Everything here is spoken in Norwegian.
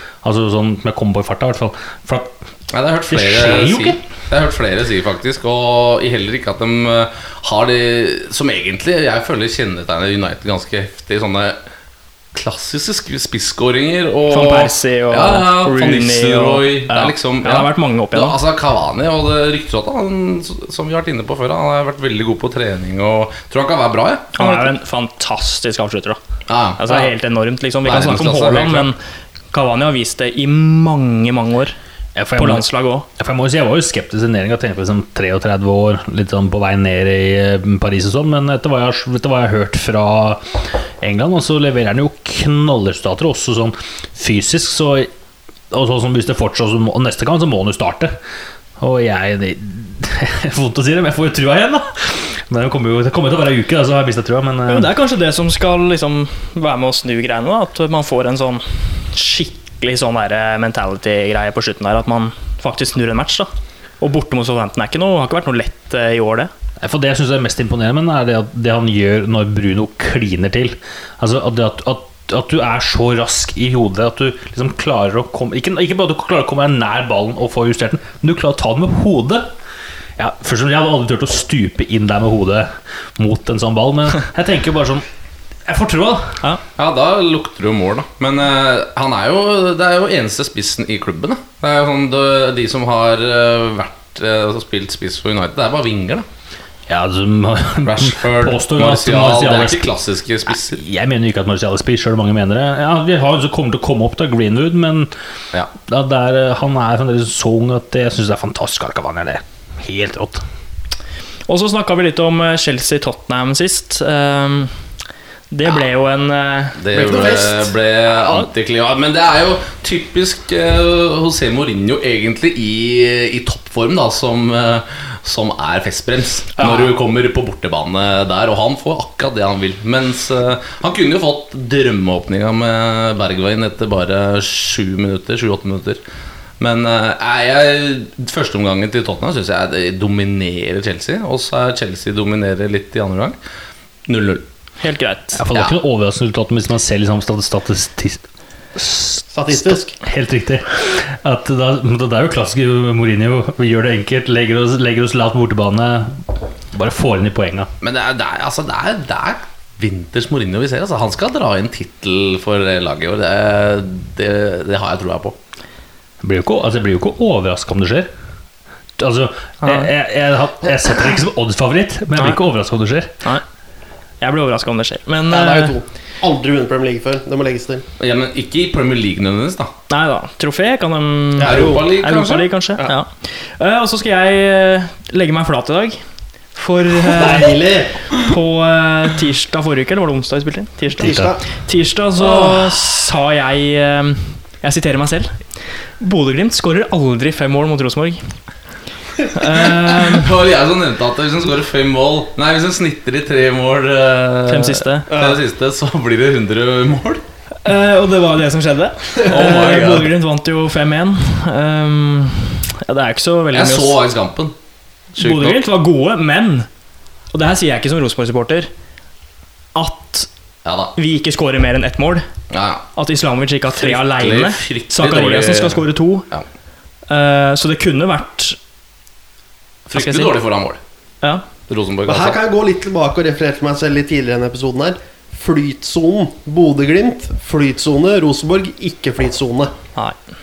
Altså sånn med jeg i farta, i hvert fall. For at, Nei, det har jeg hørt flere si. ikke. Det har jeg hørt flere si, faktisk. Og heller ikke at de eh, har det som egentlig jeg føler kjennetegner United ganske heftig. Sånne klassiske sk- spisskåringer Van Persie og ja, ja, Rooney og- Ja. liksom Ja, det har vært mange opp igjennom. altså Kavani og det ryktes at han, som vi har vært inne på før, han har vært veldig god på trening og tror han kan være bra. Ja. Han er jo en fantastisk avslutter. da Ja. Altså Helt enormt. liksom Vi kan snakke om Haaland, men Cavani har vist det i mange, mange år. Ja, På landslaget òg. Ja, jeg si, jeg var jo skeptisk til Neringa. Tenkte liksom 33 år, litt sånn på vei ned i eh, Paris og sånn. Men etter hva, jeg, har- etter hva jeg har hørt fra England, og så leverer han jo knallresultater, også sånn fysisk. Så og sånn som hvis det må, og Neste gang så må han jo starte. Og jeg det, det er Vondt å si det, men jeg får jo trua igjen, da. Men det kommer jo det kommer til å være ei uke, da, så har jeg mista trua. Men, Ja, eh, men det er kanskje det som skal liksom være med å snu greiene. Da. At man får en sånn skikkelig sånn der mentality-greie på slutten der. At man faktisk snur en match. da Og borte mot Southampton er ikke noe, har ikke vært noe lett eh, i år, det. For Det jeg synes er mest imponerende, er det, at det han gjør når Bruno kliner til. Altså at, at, at, du er så rask i hodet at du liksom klarer å komme ikke, ikke bare at du klarer å komme deg nær ballen og få justert den, men du klarer å ta den med hodet. Ja, først Jeg hadde aldri turt å stupe inn der med hodet mot en sånn ball, men jeg tenker bare sånn Jeg får trua, da. Ja, da lukter det jo mål, da. Men uh, han er jo Det er jo eneste spissen i klubben. Da. Det er jo sånn, de, de som har eh, vært uh, spilt spiss for United, det er bare vinger, da. Ja, altså, Rashford, at Martial Det er ikke klassiske spisser. Jeg mener ikke at Martial er spiss, sjøl om mange mener det. Ja, Vi har jo kommer til å komme opp til Greenwood, men Ja. da, der, han er fremdeles så ung at jeg syns det er fantastisk at han er det. Helt rått. Og så snakka vi litt om Chelsea-Tottenham sist. Ehm, Det ble jo en eh, Det Ble ble, antiklimat. Men det er jo typisk uh, José Mourinho egentlig i, i toppform, da, som, eh, som er festbrems når du kommer på bortebane der. Og han får akkurat det han vil. Mens eh, han kunne jo fått drømmeåpninga med Bergveien etter bare sju minutter. Sju-åtte minutter. Men førsteomgangen til Tottenham syns jeg dominerer Chelsea. Og så er Chelsea dominerer litt i andre gang. 0-0. Helt greit. Ja, for det ikke noe overraskende resultat hvis man ser liksom stat- statistisk Statistisk. Helt riktig. At da, det er jo klassisk Mourinho. Vi gjør det enkelt, legger oss, legger oss lavt bortebane. Bare får inn i poenga. Men det er, det er, altså, det er, det er vinters Mourinho vi ser. Altså. Han skal dra inn tittel for laget i år. Det, det, det har jeg troa på. Jeg blir jo ikke, altså, jeg ikke overraska om det skjer. Altså, jeg, jeg, jeg, jeg setter ikke som odds-favoritt, men jeg blir ikke overraska om det skjer. Nei. Jeg blir overraska om det skjer. Men Ja, det er eh, jo to. Aldri vunnet Premier League før. Det må legges til. Ja, men ikke i Premier League nødvendigvis, da. Nei da. Trofé kan de Europaliga, kanskje? League kanskje. Ja. ja. og så skal jeg eh, legge meg flat i dag. For eh, Deilig! på eh, tirsdag forrige uke, eller var det onsdag vi spilte inn? Tirsdag. Tirsdag. Tirsdag så sa jeg eh, Jeg siterer meg selv. Bodø-Glimt skårer aldri fem mål mot Rosenborg. Eh, Det var jeg som nevnte at hvis han skårer fem mål Nei, hvis han snitter i tre mål uh, Fem siste. Fem siste, så blir det 100 mål. Uh, og det var det som skjedde. Oh my Eh, Bodø-Glimt vant jo 5-1. Um, ja, det er ikke så veldig Jeg mye Jeg så faktisk kampen. Bodø-Glimt var gode, men Og det her sier jeg ikke som Rosenborg-supporter. At Ja da. vi ikke skårer mer enn ett mål. Ja. At Islamovic ikke har tre aleine. fryktelig Zakariassen skal skåre to. Ja. Eh, så det kunne vært Fryktelig si? dårlig foran mål. Ja. Rosenborg, Og her altså. kan jeg gå litt tilbake og referere til meg selv litt tidligere i denne episoden her. Flytsonen. Bodø-Glimt, flytsone. Rosenborg, ikke flytsone. Nei.